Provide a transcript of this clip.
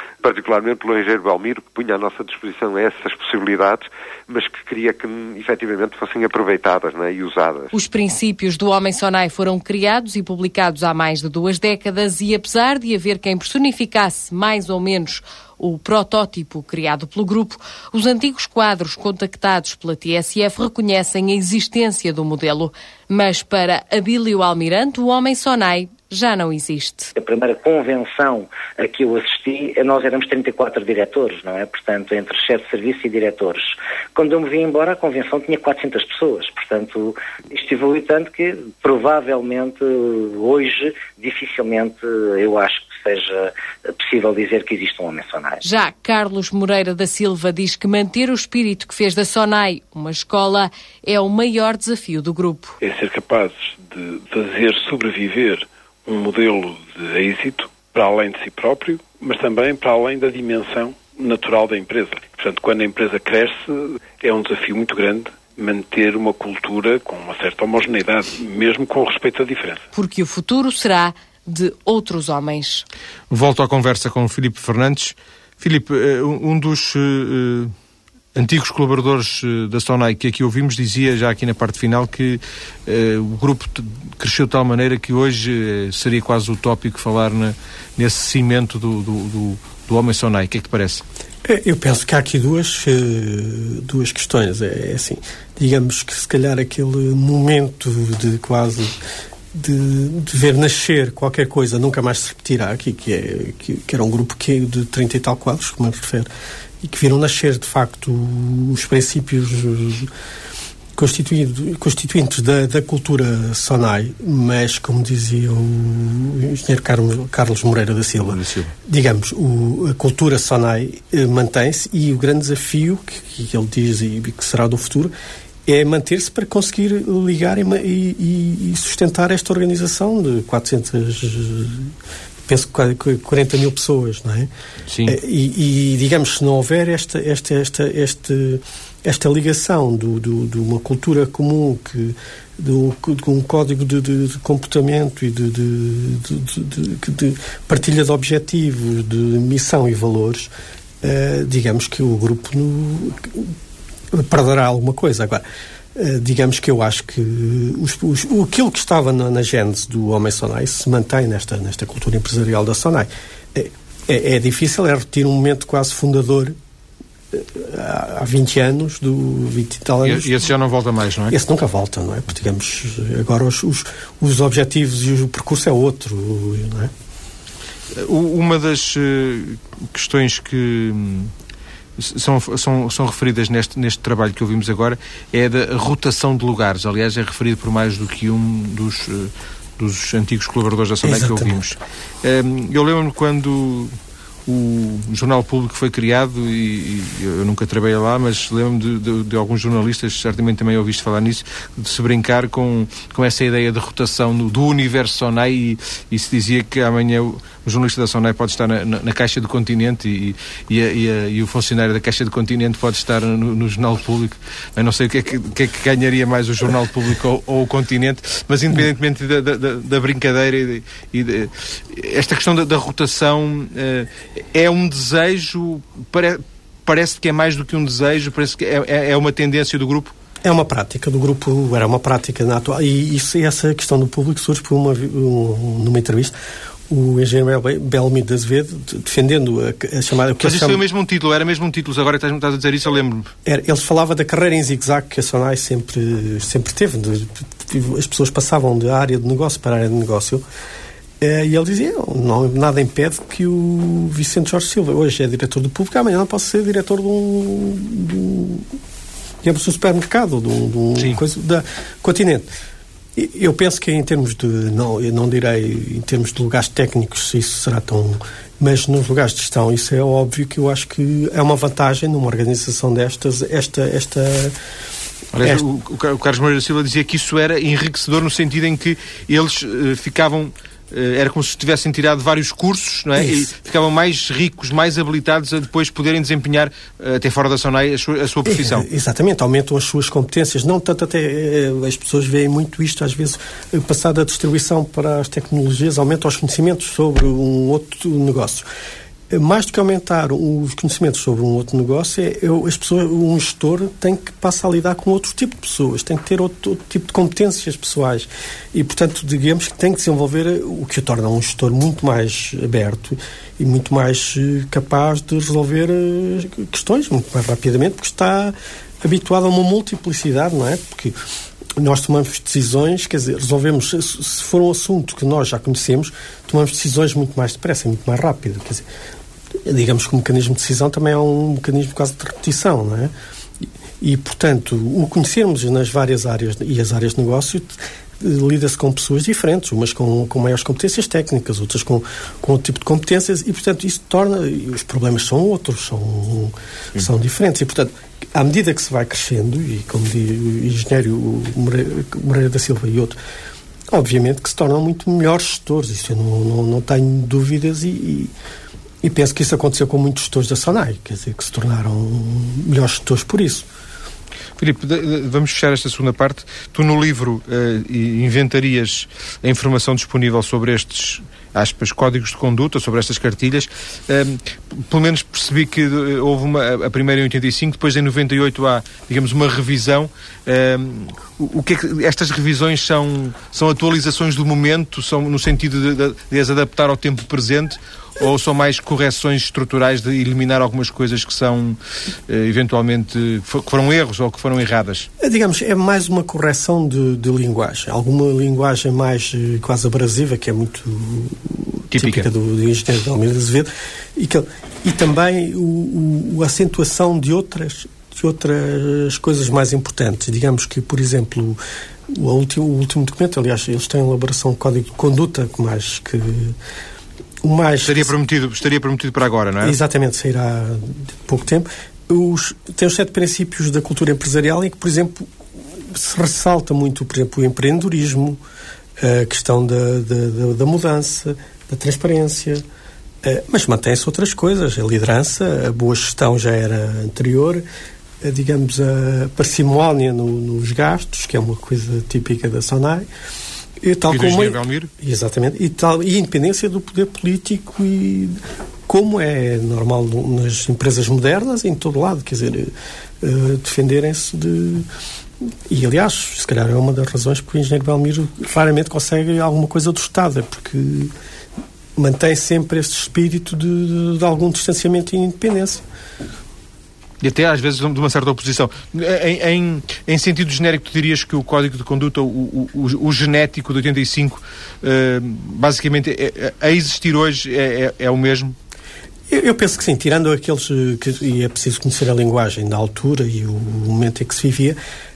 particularmente pelo engenheiro Belmiro, que punha à nossa disposição essas possibilidades, mas que queria que efetivamente fossem aproveitadas né, e usadas. Os princípios do Homem Sonai foram criados e publicados há mais de duas décadas e apesar de haver quem personificasse mais ou menos o protótipo criado pelo grupo, os antigos quadros contactados pela TSF reconhecem a existência do modelo. Mas para Abílio Almirante, o Homem Sonai já não existe. A primeira convenção a que eu assisti, nós éramos 34 diretores, não é? Portanto, entre chefe de serviço e diretores. Quando eu me vim embora, a convenção tinha 400 pessoas. Portanto, isto evoluiu tanto que, provavelmente, hoje, dificilmente, eu acho que seja possível dizer que existe um homem Sonai. Já Carlos Moreira da Silva diz que manter o espírito que fez da Sonai uma escola é o maior desafio do grupo. É ser capazes de fazer sobreviver um modelo de êxito para além de si próprio, mas também para além da dimensão natural da empresa. Portanto, quando a empresa cresce, é um desafio muito grande manter uma cultura com uma certa homogeneidade, mesmo com respeito à diferença. Porque o futuro será de outros homens. Volto à conversa com Filipe Fernandes. Filipe, eh, um dos uh, antigos colaboradores uh, da Sonai que aqui ouvimos dizia, já aqui na parte final, que uh, o grupo cresceu de tal maneira que hoje seria quase utópico falar na, nesse cimento do, do, do, do homem Sonai. O que é que te parece? Eu penso que há aqui duas, duas questões. É, é assim, digamos que se calhar aquele momento de quase de, de, ver nascer qualquer coisa nunca mais se repetirá aqui, que, é, que, que, era um grupo que, de 30 e tal quadros, como eu refere, e que viram nascer, de facto, os princípios constituintes da, da, cultura Sonai, mas, como dizia o engenheiro Carlos, Carlos Moreira da Silva, digamos, o, a cultura Sonai eh, mantém-se e o grande desafio que, que ele diz e que será do futuro é manter-se para conseguir ligar e, e, e, sustentar esta organização de 400, penso que 40 mil pessoas, não é? Sim. Eh, e, e digamos, se não houver esta, esta, esta, esta, esta ligação do, do, de uma cultura comum, que, um, de um código de, de, de, comportamento e de, de, partilha de objetivos, de missão e valores, uh, digamos que o grupo no, perderá alguma coisa. Agora, digamos que eu acho que os, os, aquilo que estava na, na gênese do Homem Sonai se mantém nesta, nesta cultura empresarial da Sonai. É, é, é difícil, é repetir um momento quase fundador eh, há 20 anos, do 20 e tal anos. E esse já não volta mais, não é? Esse nunca volta, não é? Porque, digamos, agora os, os, os objetivos e o percurso é outro, não é? Uma das eh, questões que são, são, são referidas neste, neste trabalho que ouvimos agora é da rotação de lugares. Aliás, é referido por mais do que um dos, dos antigos colaboradores da Assembleia que ouvimos. Eu lembro-me quando o Jornal Público foi criado e, e eu nunca trabalhei lá, mas lembro-me de, de, de, alguns jornalistas, certamente também ouviste falar nisso, de se brincar com, com essa ideia de rotação no, do universo Sonai e, e, se dizia que amanhã o, jornalista da Sonai pode estar na, na, na Caixa do Continente e, e, a, a, e, o funcionário da Caixa do Continente pode estar no, no Jornal Público. Eu não sei o que é que, que, é que ganharia mais o Jornal Público ou, ou, o Continente, mas independentemente da, da, da brincadeira e, e de, esta questão da, da rotação uh, é um desejo, pare, parece que é mais do que um desejo, parece que é, é, é uma tendência do grupo? É uma prática do grupo, era uma prática na atual. E isso, essa questão do público surge por uma, um, numa entrevista o engenheiro Belmi de Azevedo, defendendo a, a chamada... Mas isso chama... foi o mesmo título, era mesmo um título, agora estás, estás a dizer isso, eu lembro-me. Ele falava da carreira em zigue-zague que a Sonai sempre, sempre teve. De, de, as pessoas passavam da área de negócio para a área de negócio e ele dizia, não, nada impede que o Vicente Jorge Silva, hoje é diretor do público, amanhã não possa ser diretor de um, de um digamos, um supermercado, de um, de um coisa, da continente. Eu penso que em termos de, não, eu não direi em termos de lugares técnicos isso será tão, mas nos lugares de gestão isso é óbvio que eu acho que é uma vantagem numa organização destas, esta, esta Aliás, o, o Carlos Moreira Silva dizia que isso era enriquecedor no sentido em que eles uh, ficavam eh, era como se tivessem tirado vários cursos não é? e ficavam mais ricos, mais habilitados a depois poderem desempenhar, eh, até fora da SONAI, a sua, a sua profissão. É, exatamente, aumentam as suas competências. Não tanto até. As pessoas veem muito isto, às vezes, passada a distribuição para as tecnologias, aumentam os conhecimentos sobre um outro negócio mais do que aumentar os conhecimentos sobre um outro negócio, é, eu, as pessoas, um gestor tem que passar a lidar com outro tipo de pessoas, tem que ter outro, outro, tipo de competências pessoais. E, portanto, digamos que tem que desenvolver o que o torna um gestor muito mais aberto e muito mais eh, capaz de resolver eh, questões muito mais rapidamente, porque está habituado a uma multiplicidade, não é? Porque nós tomamos decisões, quer dizer, resolvemos, se for um assunto que nós já conhecemos, tomamos decisões muito mais depressa, muito mais rápido. Quer dizer, digamos que o mecanismo de decisão também é um mecanismo quase de repetição, não é? E, portanto, o conhecermos nas várias áreas e as áreas de negócio lida-se com pessoas diferentes, umas com, com maiores competências técnicas, outras com, com outro tipo de competências, e, portanto, isso torna. Os problemas são outros, são, são diferentes. E, portanto, à medida que se vai crescendo, e como diz o engenheiro Moreira, Moreira da Silva e outro, obviamente que se tornam muito melhores gestores, isso eu não, não, não tenho dúvidas, e, e e penso que isso aconteceu com muitos gestores da SONAI, quer dizer, que se tornaram melhores gestores por isso. Filipe, vamos fechar esta segunda parte. Tu no livro uh, inventarias a informação disponível sobre estes aspas, códigos de conduta, sobre estas cartilhas. Uh, pelo menos percebi que uh, houve uma, a primeira em 85, depois em 98 há, digamos, uma revisão. o, o que, é que estas revisões são, são atualizações do momento, são no sentido de, de, de as adaptar ao tempo presente ou são mais correções estruturais de eliminar algumas coisas que são eh, eventualmente que foram erros ou que foram erradas? É, digamos, é mais uma correção de, de linguagem. Alguma linguagem mais eh, quase abrasiva, que é muito típica, típica do, do engenheiro de Almeida Azevedo, e, que, e também o, o, a acentuação de outras, de outras coisas mais importantes. Digamos que, por exemplo, o último, o último documento, aliás, eles têm elaboração de código de conduta, mais que mais... Estaria prometido, estaria prometido para agora, não é? Exatamente, sairá de pouco tempo. Os, tem os sete princípios da cultura empresarial em que, por exemplo, se ressalta muito, por exemplo, o empreendedorismo, a questão da, da, da mudança, da transparência, eh, mas mantém-se outras coisas. A liderança, a boa gestão já era anterior, a, digamos, a parcimónia no, nos gastos, que é uma coisa típica da SONAI. E, tal e como é, Exatamente. E, tal, e a independência do poder político e como é normal nas empresas modernas em todo lado, quer dizer, uh, defenderem-se de... E, aliás, se calhar é uma das razões porque o engenheiro Belmiro claramente consegue alguma coisa do Estado, é porque mantém sempre este espírito de, de, de algum distanciamento e independência e até às vezes de uma certa oposição. Em, em, em sentido genérico, tu dirias que o código de conduta, o, o, o genético de 85, uh, eh, basicamente, é, é, a existir hoje é, é, é o mesmo? Eu, penso que sim, tirando aqueles que e é preciso conhecer a linguagem da altura e o momento em que se vivia,